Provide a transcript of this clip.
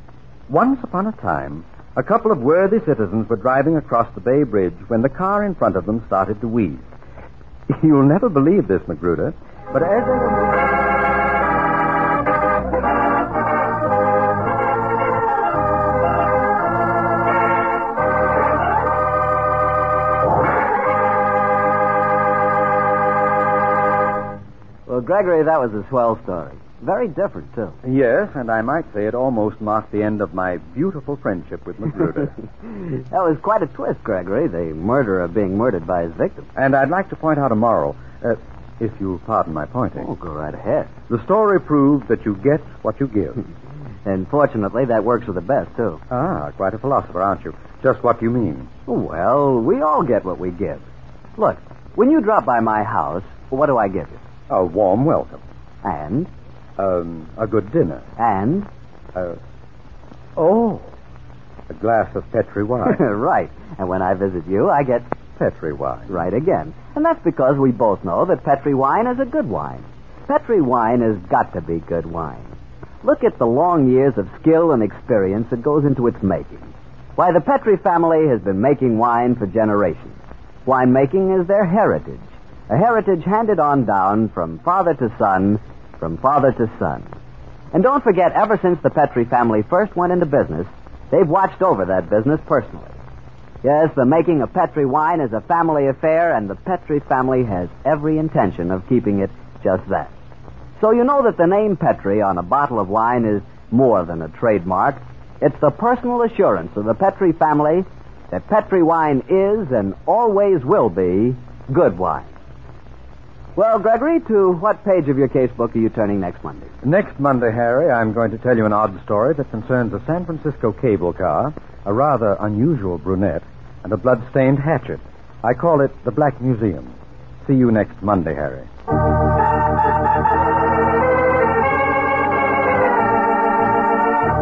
Once upon a time, a couple of worthy citizens were driving across the Bay Bridge when the car in front of them started to wheeze. You'll never believe this, Magruder, but as they were Well, Gregory, that was a swell story. Very different, too. Yes, and I might say it almost marked the end of my beautiful friendship with Magruder. That was quite a twist, Gregory, the murderer being murdered by his victim. and I'd like to point out a moral, uh, if you'll pardon my pointing. Oh, go right ahead. The story proved that you get what you give. And fortunately, that works for the best, too. ah, quite a philosopher, aren't you? Just what do you mean? Well, we all get what we give. Look, when you drop by my house, what do I give you? A warm welcome. And, Um, a good dinner. and, Uh, oh, a glass of Petri wine. right. And when I visit you, I get Petri wine. right again. And that's because we both know that Petri wine is a good wine. Petri wine has got to be good wine. Look at the long years of skill and experience that goes into its making. Why, the Petri family has been making wine for generations. Winemaking is their heritage, a heritage handed on down from father to son, from father to son. And don't forget, ever since the Petri family first went into business, they've watched over that business personally. Yes, the making of Petri wine is a family affair, and the Petri family has every intention of keeping it just that. So you know that the name Petri on a bottle of wine is more than a trademark. It's the personal assurance of the Petri family that Petri wine is and always will be good wine. Well, Gregory, to what page of your casebook are you turning next Monday? Next Monday, Harry, I'm going to tell you an odd story that concerns a San Francisco cable car, a rather unusual brunette, and a blood-stained hatchet. I call it the Black Museum. See you next Monday, Harry.